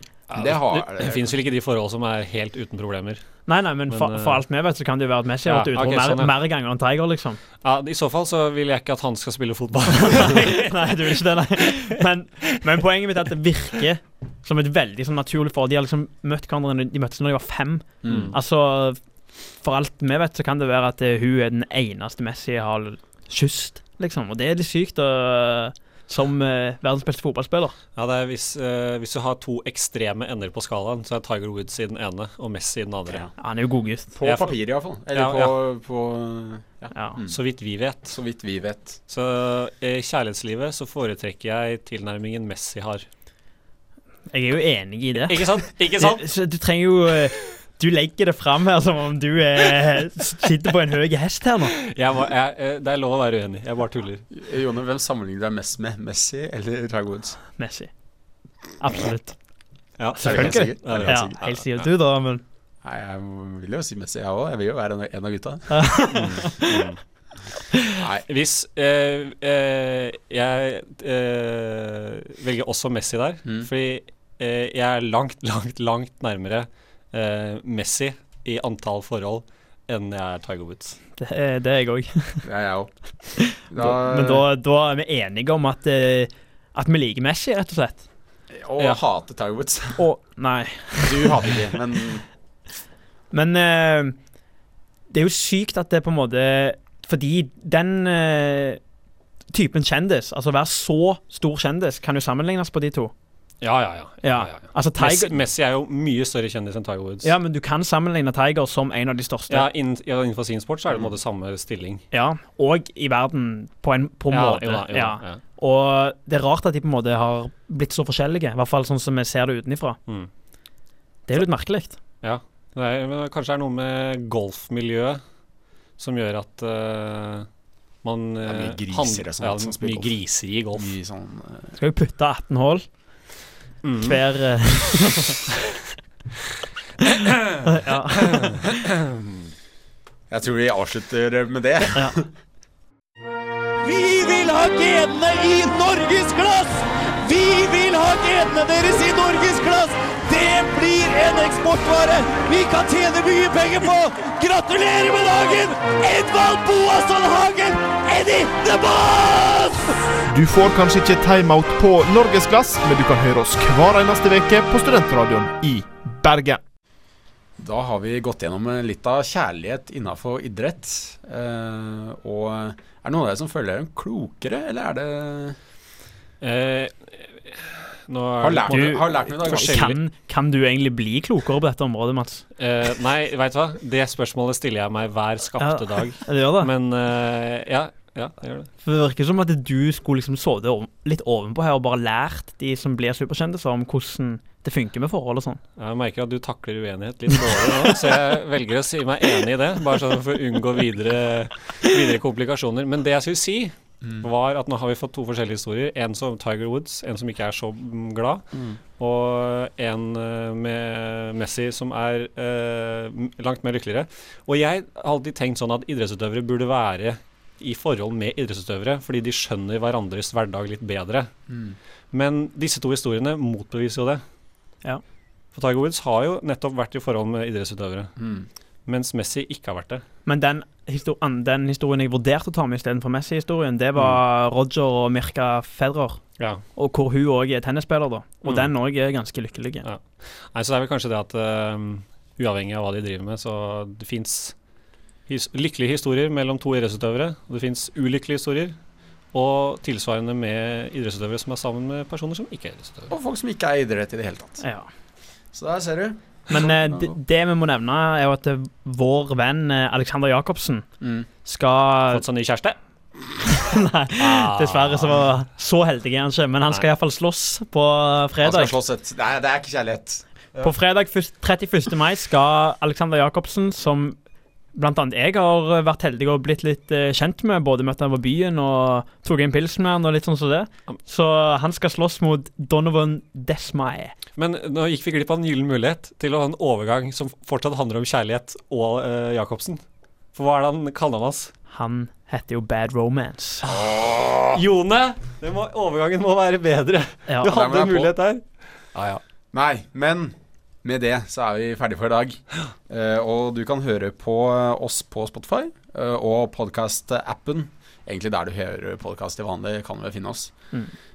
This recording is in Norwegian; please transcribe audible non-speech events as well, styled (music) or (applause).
Det har det, det finnes vel ikke de forhold som er helt uten problemer. Nei, nei, men, Men, for, eh, for alt vi vet, så kan det jo være at Messi har Ja, vært utro okay, mer, sånn, ja. mer ganger enn Tiger, liksom. Ja, I så fall så vil jeg ikke at han skal spille fotball. (laughs) nei, du vil ikke det, nei. Men, men poenget mitt er at det virker som et veldig sånn naturlig forhold. De har liksom møtt hverandre De møttes når de var fem. Mm. Altså, for alt vi vet, så kan det være at hun er den eneste Messi har kysset, liksom. Og det er litt sykt å som eh, verdens beste fotballspiller. Ja, det er hvis, eh, hvis du har to ekstreme ender på skalaen, så er Tiger Woods i den ene og Messi i den andre. Ja, han er jo godgutt. På Jeg får- papiret, iallfall. Eller Ja, på, ja. på ja. Ja. Mm. Så vidt vi vet. Så vidt vi vet. Så i kjærlighetslivet så foretrekker jeg tilnærmingen Messi har. Jeg er jo enig i det. Ikke sant? Ikke sant? Du, (laughs) Så du trenger jo eh, Du legger det fram her som om du eh, sitter på en høy hest her nå. Jeg var, jeg, eh, det er lov å være uenig. Jeg bare tuller. Jone, hvem sammenligner du deg mest med? Messi eller Tiger Woods? Messi. Absolutt. Ja, Selvfølgelig. Ja, sikkert. helt sikkert du, da, men Nei, jeg vil jo si Messi, jeg òg. Jeg vil jo være en, av gutta. (laughs) Nei. Hvis eh, eh, Jeg eh, velger også Messi der, Mm. fordi eh, jeg er langt, langt, langt nærmere Messi i antall forhold enn jeg er Tiger Woods. det, er- det er jeg òg. (laughs) Det er jeg òg. (laughs) Men da, da er vi enige om at, eh, at vi liker Messi, rett og slett. Og Ja. hater Tiger Woods. (laughs) Og, nei. Du hater ikke, men Men eh, det er jo sykt at det på en måte Fordi den eh, typen kjendis, altså være så stor kjendis, kan jo sammenlignes på de to. Ja, ja, ja. Ja, altså Tiger Messi, Messi er jo mye større kjendis enn Tiger Woods. Ja, men du kan sammenligne Tiger som en av de største. Ja, inn, ja, Innenfor sin sport så er det på en måte samme stilling. Ja, og i verden på en på Ja, måte. jo da, jo da, ja. ja. Og det er rart at de på en måte har blitt så forskjellige, i hvert fall sånn som vi ser det utenifra. Mm. Det er jo litt merkelig. Ja. Det er, men kanskje det er noe med golfmiljøet som gjør at uh, man Det er mye eh, griser hand- og ja, mye golf. griser i golf. Mye sånn uh, Skal jo putte 18 hull Mm. hver eh, (laughs) ja. (clears throat) Jeg tror vi avslutter med det. Vi vil ha genene i norgesglass! Vi vil ha genene deres i norgesglass! Det blir en eksportvare vi kan tjene mye penger på! Gratulerer med dagen! Edvald Boasson Hagen! Eddie the Boss! Du får kanskje ikke timeout på Norgesglass, men du kan høre oss hver eneste uke på Studentradioen i Bergen. Da har vi gått gjennom eh, litt av kjærlighet innafor idrett. Eh, og er det noen av dere som føler dere klokere, eller er det nå er Har lært måte har lært noe i dag, kan, kan du egentlig bli klokere på dette området, Mats? Eh, nei, veit du hva? Det spørsmålet stiller jeg meg hver skapte Ja, dag. (laughs) det gjør det. Men eh, ja, ja, det gjør det. For Det virker som at du skulle liksom sittet litt ovenpå her og bare lært de som blir superkjendiser, om hvordan det funker med forhold og sånn. Jeg merker at du takler uenighet litt dårlig nå, så jeg (laughs) velger å si meg enig i det. Bare sånn for å unngå videre, videre komplikasjoner. Men det jeg skulle si, var at nå har vi fått to forskjellige historier. En som Tiger Woods, en som ikke er så mm, glad. Mm. Og en eh, med Messi som er eh, langt mer lykkeligere. Og jeg har alltid tenkt sånn at idrettsutøvere burde være i forhold med idrettsutøvere, fordi de skjønner hverandres hverdag litt bedre. Mm. Men disse to historiene motbeviser jo det. Ja. For Tiger Woods har jo nettopp vært i forhold med idrettsutøvere, Mm. mens Messi ikke har vært det. Men den, histo den historien jeg vurderte å ta med istedenfor Messi-historien, det var Roger og Mirka Federer. Ja. Og hvor hun òg er tennisspiller, da. Og Mm. den òg er ganske lykkelig. Ja. Nei, så det er vel kanskje det at uh, uavhengig av hva de driver med, så det fins his lykkelige historier mellom to idrettsutøvere, og det fins ulykkelige historier. Og tilsvarende med idrettsutøvere som er sammen med personer som ikke er idrettsutøvere. Og folk som ikke er idrett i det hele tatt. Ja. Så der ser du. Men eh, det, det vi må nevne, er jo at eh, vår venn eh, Alexander Jacobsen Mm. skal Fått seg ny kjæreste? (laughs) Nei, dessverre så, så heldig er han ikke. Men han skal iallfall slåss på Han fredag. skal slåss et Nei, det er ikke kjærlighet. På fredag 31. mai skal Alexander Jacobsen, som blant annet jeg har vært heldig og blitt litt eh, kjent med, både møtte han på byen og tok en pilsen med han og litt sånn som det. Så han skal slåss mot Donovan Desmay. Men nå gikk vi glipp av en gyllen mulighet til å ha en overgang som fortsatt handler om kjærlighet og eh, Jacobsen. For hva er det han kaller han oss? Han heter jo Bad Romance. Jone! Det må, overgangen må være bedre. Ja. Du hadde en mulighet der. Ja, ja. Nei, men med det så er vi ferdige for i dag. Uh, og du kan høre på eh, oss på Spotify uh, og podkast-appen. Egentlig der du hører podkast til vanlig, kan du vel finne oss. Mm.